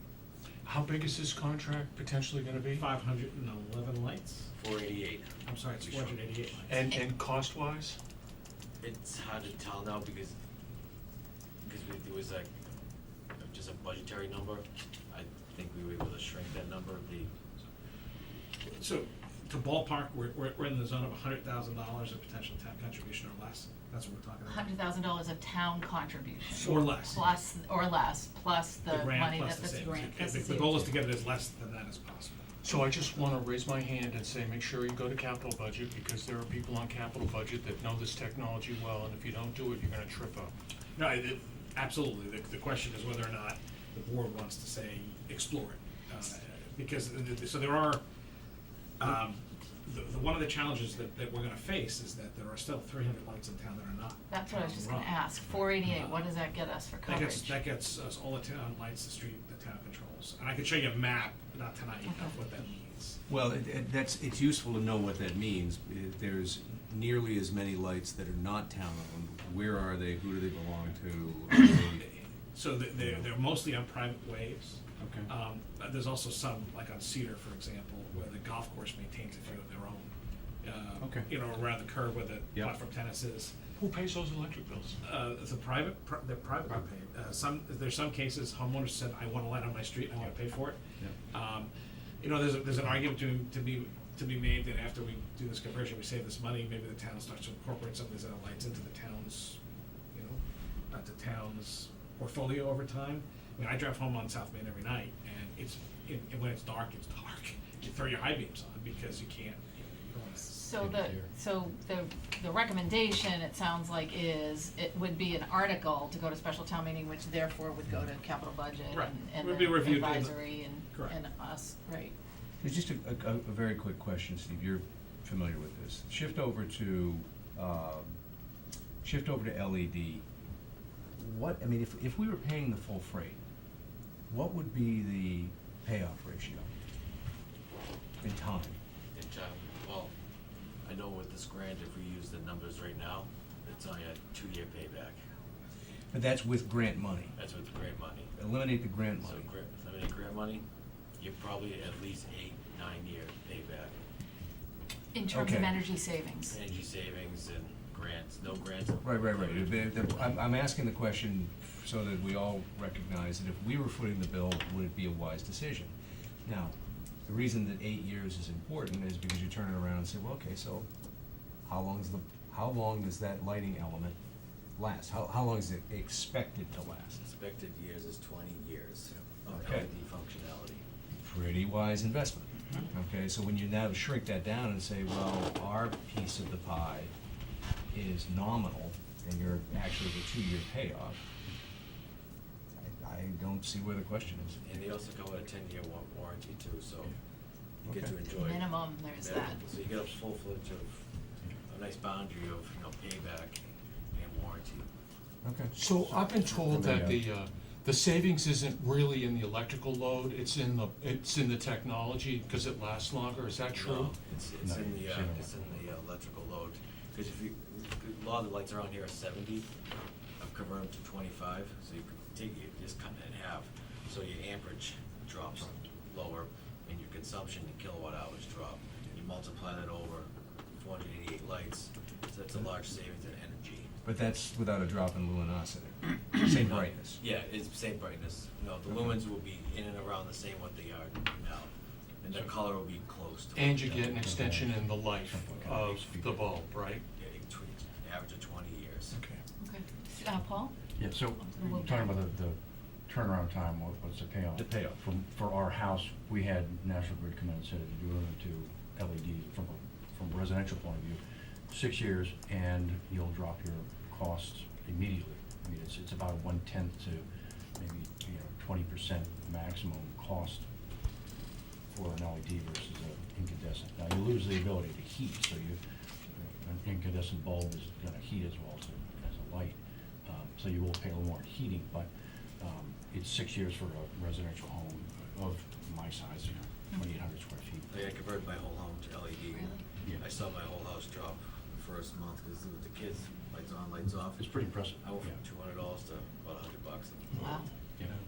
How big is this contract potentially gonna be? Five hundred and eleven lights, Four eighty-eight. I'm sorry, it's four hundred and eighty-eight lights. And, and cost-wise? It's hard to tell now because, because we, there was like, just a budgetary number. I think we were able to shrink that number, the, So, to ballpark, we're, we're, we're in the zone of hundred thousand dollars of potential town contribution or less, that's what we're talking about. hundred thousand dollars of town contribution. Or less. Plus, or less, plus The the grant money plus that the this savings. grant, Okay, plus the- the The goal is savings. to get it as less than that as possible. So I just wanna raise my hand and say, make sure you go to capital budget, because there are people on capital budget that know this technology well, and if you don't do it, you're gonna trip up. No, I- it- absolutely, the, the question is whether or not the board wants to say, explore it. Uh, Because, the- the- so there are, um, the, the, one of the challenges that, that we're gonna face is that there are still three hundred lights in town that are not. That's what I was just gonna run. ask, four eighty-eight, what does that get us for That gets, coverage? that gets us all the town lights, the street, the town controls, and I could show you a map, not tonight, of what that means. Well, it, it, that's, it's useful to know what that means. Uh, There's nearly as many lights that are not town-owned. Where are they? Who do they belong to? Are they- So they- they're, they're mostly on private ways. Okay. Um, but there's also some, like on Cedar, for example, where the golf course maintains a few of their own. uh, Okay. You know, around the curve where the Yeah. platform tennis is. Who pays those electric bills? Uh, it's a private, pri- they're privately paid. Uh, some, there's some cases homeowners said, I want a light on my street, and I wanna pay for it. Um, you know, there's, a- there's an argument to, to be, to be made that after we do this conversion, we save this money, maybe the town starts to incorporate some of these other lights into the town's, you know, uh, the town's portfolio over time. I mean, I drive home on South Main every night, and it's, and and when it's dark, it's dark. You throw your high beams on because you can't, you don't wanna So the, so the, the recommendation, it sounds like, is, it would be an article to go to special town meeting, which therefore would go to capital budget Right. and, Would and be then reviewed in the- advisory and, Correct. and us, right. There's just a, a, a very quick question, Steve, you're familiar with this. Shift over to, um, shift over to LED. What, I mean, if, if we were paying the full freight, what would be the payoff ratio in time? the job. Well, I know with this grant, if we use the numbers right now, it's only a two-year payback. But that's with grant money. That's with the grant money. Eliminate the grant So money. grant, I mean, grant money, you're probably at least eight, nine-year payback. In terms of Okay. energy savings. Energy savings and grants, no grants. Right, right, right. If they- if they- I'm, I'm asking the question so that we all recognize that if we were footing the bill, would it be a wise decision? Now, the reason that eight years is important is because you turn it around and say, well, okay, so how long's the, how long does that lighting element last? How, how long is it expected to last? Expected years is twenty years of Okay. LED functionality. Pretty wise investment. Okay, so when you now shrink that down and say, well, our piece of the pie is nominal, and you're actually the two-year payoff, I, I don't see where the question is. And they also come with a ten-year wa- warranty too, so you get to Okay. enjoy. Minimum, there's Yeah, that. So you get a full fledged of, a nice boundary of, you know, payback and warranty. Okay. So I've been told that the, uh, the savings isn't really in the electrical load, it's in the, it's in the technology, because it lasts longer, is that true? No, It's, it's No, in the, uh, zero. it's in the electrical load, cause if you, a lot of the lights around here are seventy, I've converted to twenty-five, so you could take, you just cut it in half, so your amperage drops lower, and your consumption in kilowatt hours drop, you multiply that over four hundred eighty-eight lights, so that's a large savings in energy. But that's without a drop in luminosity, same No, brightness. Yeah, it's the same brightness. No, the lumens will be in and around the same what they are now, and the color will be close to. And you get an extension in the life of the bulb, right? Yeah, it tweaks, average of twenty years. Okay. Okay, uh, Paul? Yeah, so, We'll- you're talking about the, the turnaround time, what, what's the payoff? The payoff. From, for our house, we had National Grid come in and said, if you're going to LED from, a- from a residential point of view, six years, and you'll drop your costs immediately. I mean, it's, it's about one-tenth to maybe, you know, twenty percent maximum cost for an LED versus an incandescent. Now, you lose the ability to heat, so you, an incandescent bulb is gonna heat as well as, a- as a light. Um, So you will pay a little more in heating, but um, it's six years for a residential home of my size, you know, twenty-eight hundred square Like I feet. converted my whole home to LED. Really? Yeah. I saw my whole house drop the first month because with the kids, lights on, lights off. It's pretty impressive, I went from yeah. two hundred dollars to about a hundred bucks. Wow.